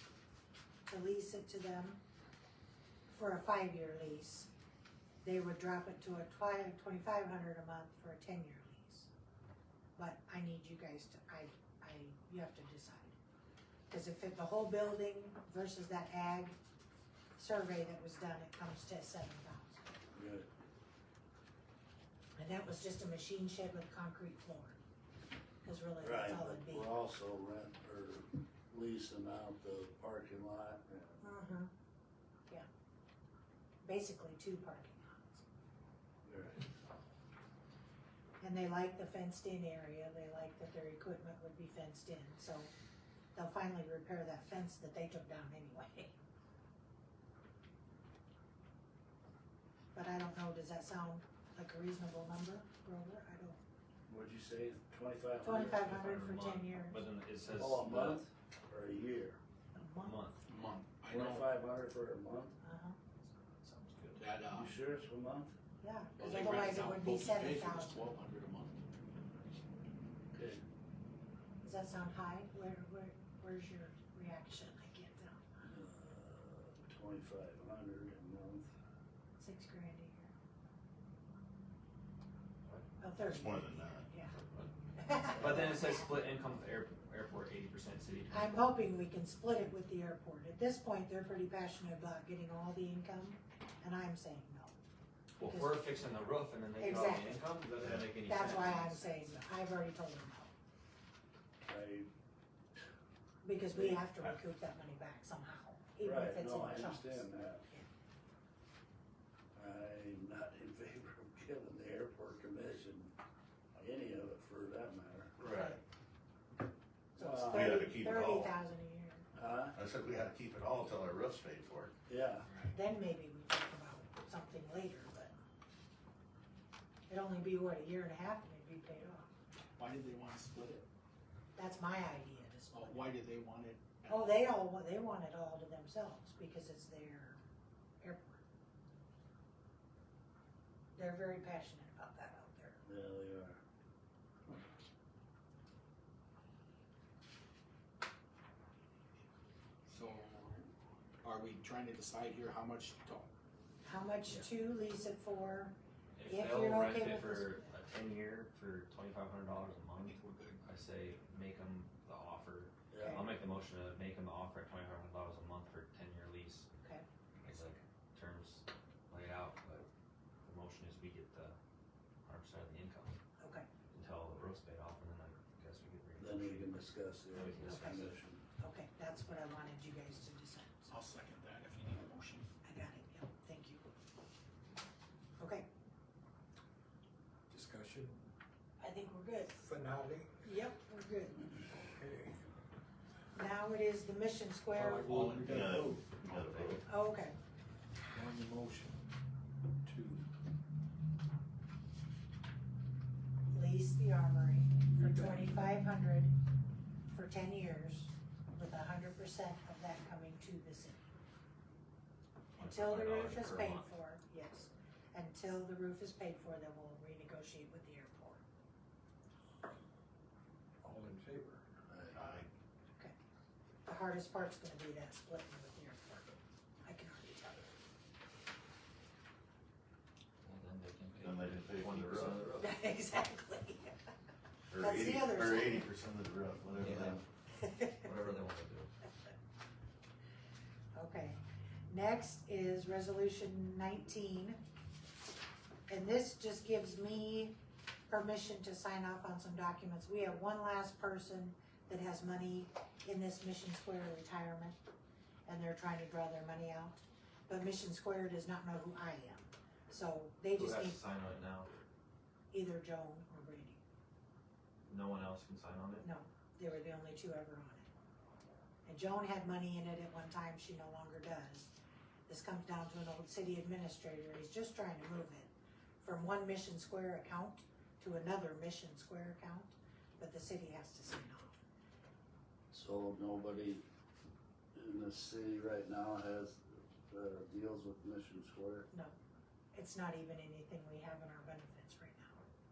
to lease it to them for a five-year lease. They would drop it to a twi- twenty-five hundred a month for a ten-year lease. But I need you guys to, I, I, you have to decide. Cause if it, the whole building versus that ag survey that was done, it comes to seven thousand. Good. And that was just a machine shed with concrete floor. Cause really, Right, that's all but it'd be. we're also rent or leasing out the parking lot and Uh-huh, yeah. Basically two parking lots. And they like the fenced-in area, they like that their equipment would be fenced in, so they'll finally repair that fence that they took down anyway. But I don't know, does that sound like a reasonable number, Grover? I don't, What'd you say, twenty-five hundred? twenty-five hundred for ten years, But then it says. Oh, a the- month or a year? a A month, month. month. I know Twenty-five hundred for a month? uh-huh, Sounds good. that, uh. You sure it's a month? yeah, well, cause they otherwise rented it out would be both the seven days, it was thousand. Twelve hundred a month. Okay. Does that sound high? Where, where, where's your reaction? I can't tell. Uh, Twenty-five hundred a month. Six grand a year. Oh, thirty. It's more than that. Yeah. But then it says split income with air, airport eighty percent city. I'm hoping we can split it with the airport. At this point, they're pretty passionate about getting all the income, and I'm saying no. Well, if we're fixing the roof and then they draw Exactly. the income, that doesn't make any sense. That's why I'm saying no. I've already told them no, I, because we have to recoup that money back somehow, even if right, it's no, I in chunks. understand that. I'm not in favor of giving the airport commission any of it for that matter. Right. So it's Well, We gotta thirty, keep it thirty all. thousand a year. Huh? I said we had to keep it all till our roof's paid for. Yeah, then maybe we talk about something later, but it'd only be, what, a year and a half and it'd be paid off. Why did they wanna split it? That's my idea to Oh, split. why did they want it? at- Oh, they all, wa- they want it all to themselves because it's their airport. They're very passionate about that out there. yeah, they are. So, are we trying to decide here how much to, How much to lease it for? If If they'll you're rent okay with it this- for a ten year for twenty-five hundred dollars a I month, think we're good. I say make them the offer. Yeah. I'll make the motion to make them the offer at twenty-five hundred dollars a month for a ten-year lease. Okay. It's like terms laid out, but the motion is we get the hundred percent of the income Okay, until the roof's paid off and then I guess we get. Then we can discuss the Then we can discuss it. commission. okay, that's what I wanted you guys to decide. So I'll second that if you need a motion. I got it, yep, thank you. Okay, Discussion, I think we're good. finale, Yep, we're good. okay. Now it is the Mission Square. All right, well, we gotta No. vote All in favor? Okay, on the motion to lease the armory for twenty-five hundred for ten years with a hundred percent of that coming to the city. Until the $25 roof is per paid month. for, yes, until the roof is paid for, then we'll renegotiate with the airport. all in favor. Aye. The hardest part's gonna be that splitting with the airport, I can already tell you. And then they can pay. Then they can pay for the 20% of the roof. Exactly. Or That's the 80 other Or side. eighty percent of the roof, whatever Yeah. that Whatever they wanna do. Okay, next is resolution nineteen. And this just gives me permission to sign off on some documents. We have one last person that has money in this Mission Square retirement, and they're trying to draw their money out. But Mission Square does not know who I am, so they Who just has need to sign on it now? either Joan or Brady. No one else can sign on it? No, they were the only two ever on it. And Joan had money in it at one time, she no longer does. This comes down to an old city administrator, he's just trying to move it from one Mission Square account to another Mission Square account, but the city has to sign off. So nobody in the city right now has, uh, deals with Mission Square? It's not even anything we have in our benefit